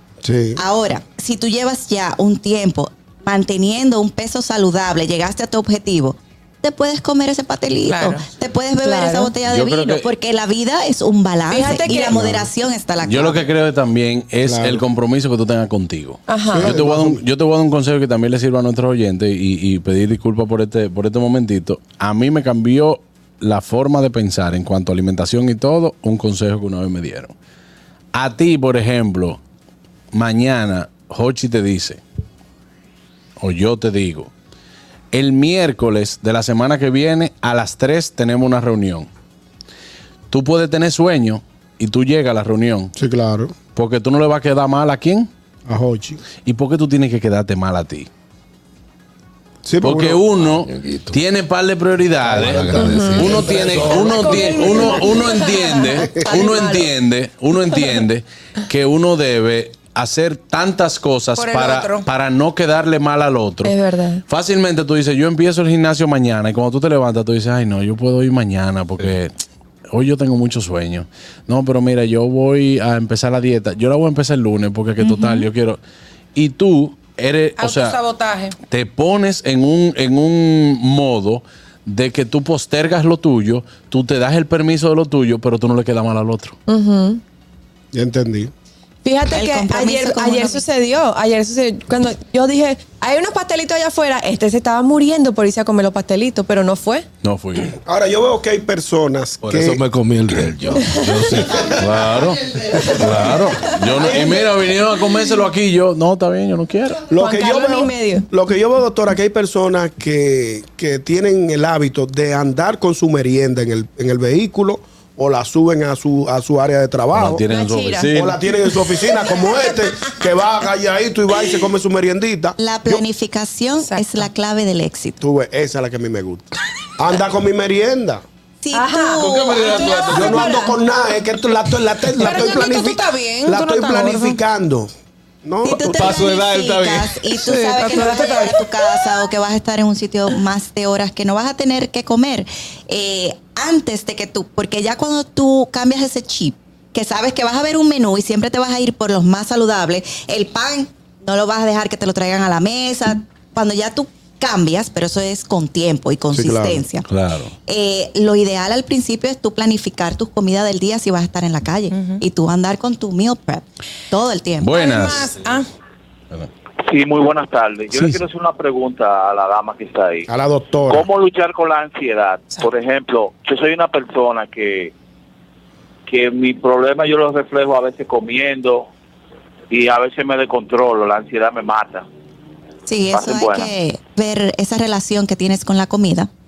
sí. Ah. Ahora, si tú llevas ya un tiempo manteniendo un peso saludable, llegaste a tu objetivo, te puedes comer ese patelito, Claro. te puedes beber Claro. esa botella de Yo creo vino, que- porque la vida es un balance Fíjate y que- la moderación está la Yo clave. lo que creo también es Claro. el compromiso que tú tengas contigo. Ajá. Yo, te voy a dar un, yo te voy a dar un consejo que también le sirva a nuestros oyentes y, y pedir disculpas por este, por este momentito. A mí me cambió la forma de pensar en cuanto a alimentación y todo, un consejo que una vez me dieron. A ti, por ejemplo, mañana Hochi te dice, o yo te digo, el miércoles de la semana que viene a las 3 tenemos una reunión. Tú puedes tener sueño y tú llegas a la reunión. Sí, claro. Porque tú no le vas a quedar mal a quién. A Hochi. ¿Y por qué tú tienes que quedarte mal a ti? Sí, pero Porque uno- uno Ñonguito. tiene par de prioridades. Malagradecido. Uno tiene, uno tiene, uno, uno entiende, uno entiende, uno entiende que uno debe hacer tantas cosas Por el para, otro. para no quedarle mal al otro. Es verdad. Fácilmente tú dices, yo empiezo el gimnasio mañana y cuando tú te levantas tú dices, ay no, yo puedo ir mañana porque hoy yo tengo mucho sueño. No, pero mira, yo voy a empezar la dieta. Yo la voy a empezar el lunes porque que total, yo quiero... Y tú eres... O sea, Autosabotaje. te pones en un, en un modo de que tú postergas lo tuyo, tú te das el permiso de lo tuyo, pero tú no le quedas mal al otro. Ya entendí. Fíjate El que compromiso ayer, con ayer uno sucedió, ayer sucedió, cuando yo dije, hay unos pastelitos allá afuera, este se estaba muriendo por irse a comer los pastelitos, pero no fue. No fui. Ahora, yo veo que hay personas Por que... eso me comí el del yo. Yo sí. Claro, claro. Yo no- y mira, vinieron a comérselo aquí. Yo, no, está bien, yo no quiero. Lo Juan que, yo Carlos veo, ni medio. lo que yo veo, doctora, que hay personas que, que tienen el hábito de andar con su merienda en el, en el vehículo o la suben a su, a su área de trabajo. No la tienen en su Machira. oficina. o la tienen en su oficina, como este, que va calladito y va y se come su meriendita. La Yo- planificación es Exacto. la clave del éxito. tú ves, esa es la que a mí me gusta. Anda con mi merienda. Si Ajá. tú- ¿Con qué manera tú la vas a Yo no preparar? ando con nada, es que esto- la, la- la estoy, Ñonguito, tú planifi- estás bien, la tú no estoy estás gordo. planificando. No, si tú te Paso de edad, está bien. planificas y tú sabes Sí, que paso no de vas a edad, está llegar a tu casa o que vas a estar en un sitio más de horas que no vas a tener que comer eh, antes de que tú, porque ya cuando tú cambias ese chip, que sabes que vas a ver un menú y siempre te vas a ir por los más saludables, el pan no lo vas a dejar que te lo traigan a la mesa, cuando ya tú cambias, pero eso es con tiempo y claro. consistencia. Claro. Eh, lo ideal al principio es tú planificar tus comidas del día si vas a estar en la calle y tú andar con tu meal prep todo el tiempo. Buenas. Además, ah, Sí, muy buenas tardes. Yo Sí, le sí. quiero hacer una pregunta a la dama que está ahí. a la doctora. ¿Cómo luchar con la ansiedad? Por ejemplo, yo soy una persona que, que mi problema yo lo reflejo a veces comiendo y a veces me descontrolo, la ansiedad me mata. Sí, Pasen eso hay buena. que ver esa relación que tienes con la comida.